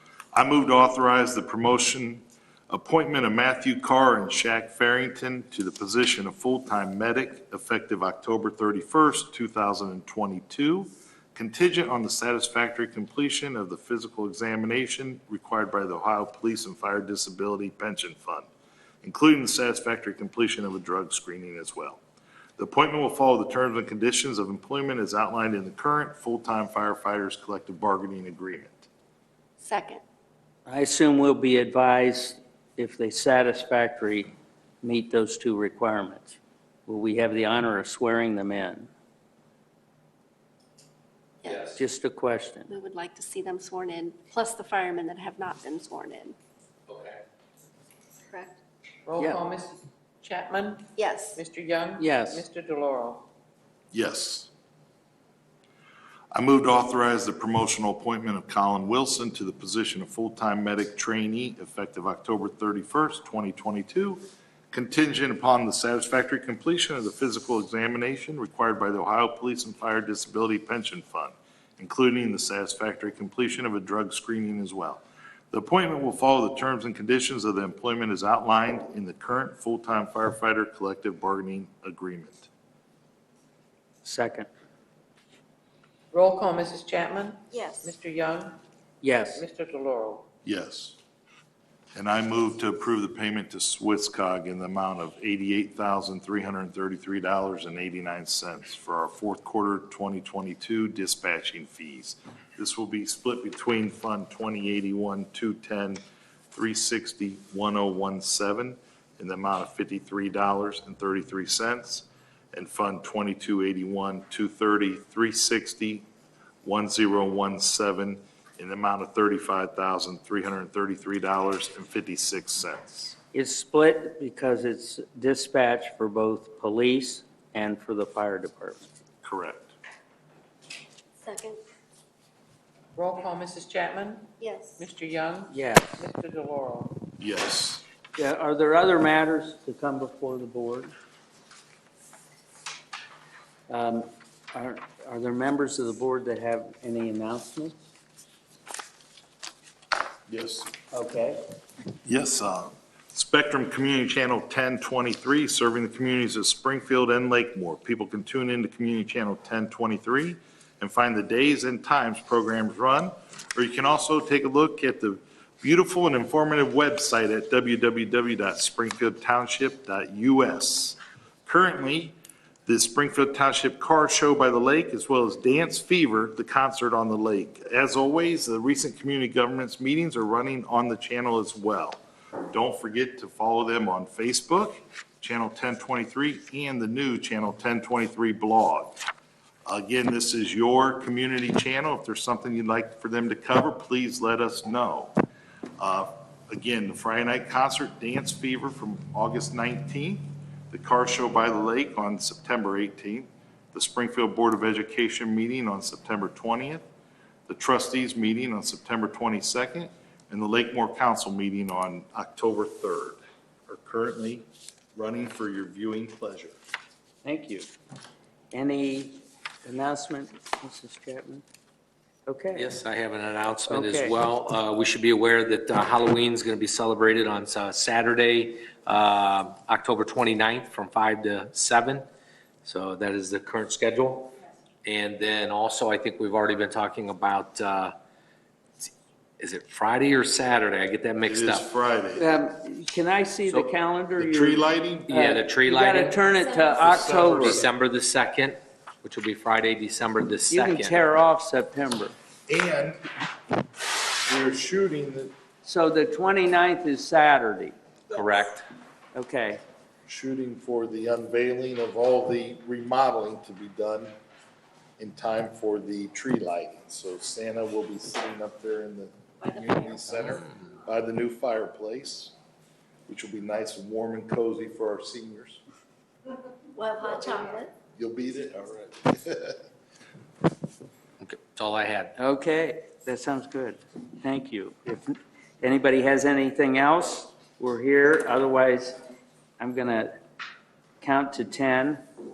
I move to authorize the promotion, appointment of Matthew Carr and Shaq Farrington to the position of full-time medic effective October 31st, 2022, contingent on the satisfactory completion of the physical examination required by the Ohio Police and Fire Disability Pension Fund, including the satisfactory completion of a drug screening as well. The appointment will follow the terms and conditions of employment as outlined in the current full-time firefighters collective bargaining agreement. Second. I assume we'll be advised if they satisfactory meet those two requirements. Will we have the honor of swearing them in? Yes. Just a question. We would like to see them sworn in, plus the firemen that have not been sworn in. Okay. Correct? Roll Yeah. call, Mrs. Chapman. Yes. Mr. Young. Yes. Mr. DeLauro. Yes. I move to authorize the promotional appointment of Colin Wilson to the position of full-time medic trainee effective October 31st, 2022, contingent upon the satisfactory completion of the physical examination required by the Ohio Police and Fire Disability Pension Fund, including the satisfactory completion of a drug screening as well. The appointment will follow the terms and conditions of the employment as outlined in the current full-time firefighter collective bargaining agreement. Second. Roll call, Mrs. Chapman. Yes. Mr. Young. Yes. Mr. DeLauro. Yes. And I move to approve the payment to Swisscog in the amount of $88,333.89 for our fourth quarter 2022 dispatching fees. This will be split between Fund 2081, 210, 360, 1017 in the amount of $53.33, and Fund 2281, 230, 360, 1017 in the amount of $35,333.56. It's split because it's dispatch for both police and for the fire department. Correct. Second. Roll call, Mrs. Chapman. Yes. Mr. Young. Yes. Mr. DeLauro. Yes. Yeah, Are there other matters to come before the board? Um, Are are there members of the board that have any announcements? Yes. Okay. Yes, uh, Spectrum Community Channel 1023, serving the communities of Springfield and Lakemore. People can tune into Community Channel 1023 and find the days and times programs run, or you can also take a look at the beautiful and informative website at www.springfieldtownship.us. Currently, the Springfield Township Car Show by the Lake, as well as Dance Fever, the concert on the lake. As always, the recent community governments meetings are running on the channel as well. Don't forget to follow them on Facebook, Channel 1023, and the new Channel 1023 blog. Again, this is your community channel. If there's something you'd like for them to cover, please let us know. Uh, Again, the Friday night concert, Dance Fever from August 19th, the car show by the lake on September 18th, the Springfield Board of Education meeting on September 20th, the trustees meeting on September 22nd, and the Lakemore Council meeting on October 3rd are currently running for your viewing pleasure. Thank you. Any announcement, Mrs. Chapman? Okay. Yes, I have an announcement as Okay. well. Uh, We should be aware that uh, Halloween's going to be celebrated on uh, Saturday, uh, October 29th, from 5 to 7. So that is the current schedule. And then also, I think we've already been talking about, uh, is it Friday or Saturday? I get that It mixed is up. Friday. Um, Can I see the So, calendar? The You- tree lighting? Yeah, the tree You lighting, gotta turn it to December. October. December the 2nd, which will be Friday, December the 2nd. You can tear off September. And we're shooting the, So the 29th is Saturday. Correct. Okay. shooting for the unveiling of all the remodeling to be done in time for the tree lighting. So Santa will be sitting up there in the community center by the new fireplace, which will be nice and warm and cozy for our seniors. Well, hot chocolate. You'll beat it, all right. Okay, That's all I had. Okay, that sounds good. Thank you. If anybody has anything else, we're here. Otherwise, I'm going to count to 10